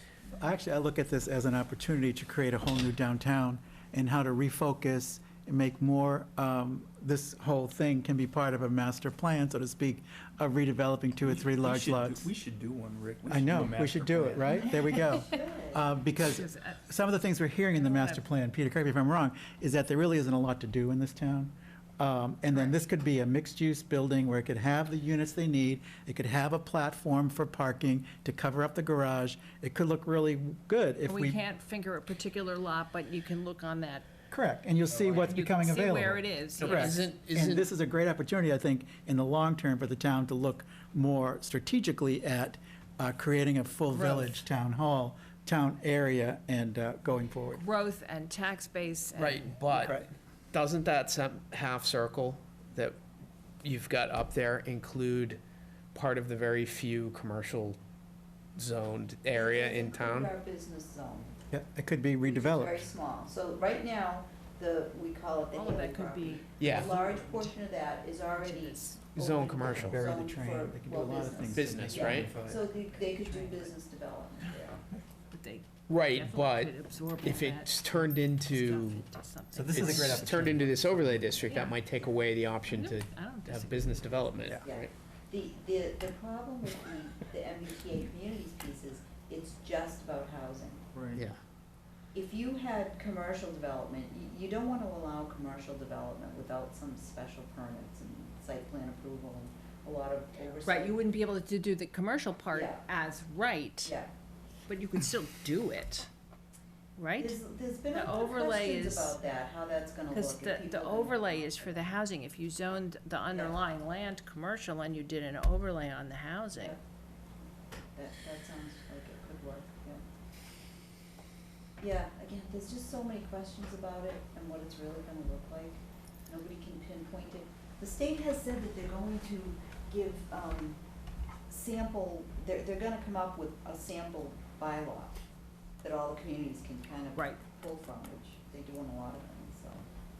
Actually, I look at this as an opportunity to create a whole new downtown and how to refocus and make more, um, this whole thing can be part of a master plan, so to speak, of redeveloping two or three We large should do- lots. We should do one, Rick. We I should do a know, we should master do it, plan. right? There we go. Uh, Because some of the things we're hearing in the master plan, Peter, correct me if I'm wrong, is that there really isn't a lot to do in this town. Um, And then this could be a mixed-use building where it could have the units they need, it could have a platform for parking to cover up the garage. It could look really good if we. We can't finger a particular lot, but you can look on that. Correct, and you'll see what's You can becoming see available. where it is. Correct. yes. Isn't- And isn't- this is a great opportunity, I think, in the long term for the town to look more strategically at uh, creating a full Growth. village town hall, town area, and uh, going forward. Growth and tax base and. Right, Right. but doesn't that some half circle that you've got up there include part of the very few commercial zoned area in town? Our business zone. Yeah, It could be which is Very redeveloped. small. So right now, the, we call it the All of Haley that could property. be. Yeah, A large portion of that is already. Zone open, commercial. Bury the zoned train, for, they can do a well, lot of things. Business, Yeah. right? So they, they could do business development there. but they right, definitely but could absorb all if that it's turned into, stuff into something. So this is a great it's turned into this overlay district, Yeah. that might take away the option No, to I don't have disagree. business development, Yeah. Yeah. right? The, the, the problem with the, the MBTA communities piece is it's just about housing. Right. Yeah, If you had commercial development, you, you don't wanna allow commercial development without some special permits and site plan approval and a lot of oversight. Right, you wouldn't be able to do the commercial part Yeah. as right, Yeah. but you could still do it, right? There's, there's been The a overlay questions is- about that, how that's gonna look. Because if the, people the can- overlay is for the housing. If you zoned the underlying land commercial and you did an overlay on the Yeah. housing, That, that sounds like it could work, yeah. Yeah, again, there's just so many questions about it and what it's really gonna look like. Nobody can pinpoint it. The state has said that they're going to give, um, sample, they're, they're gonna come up with a sample bylaw that all the communities can kind of right, pull from, which they do in a lot of things, so.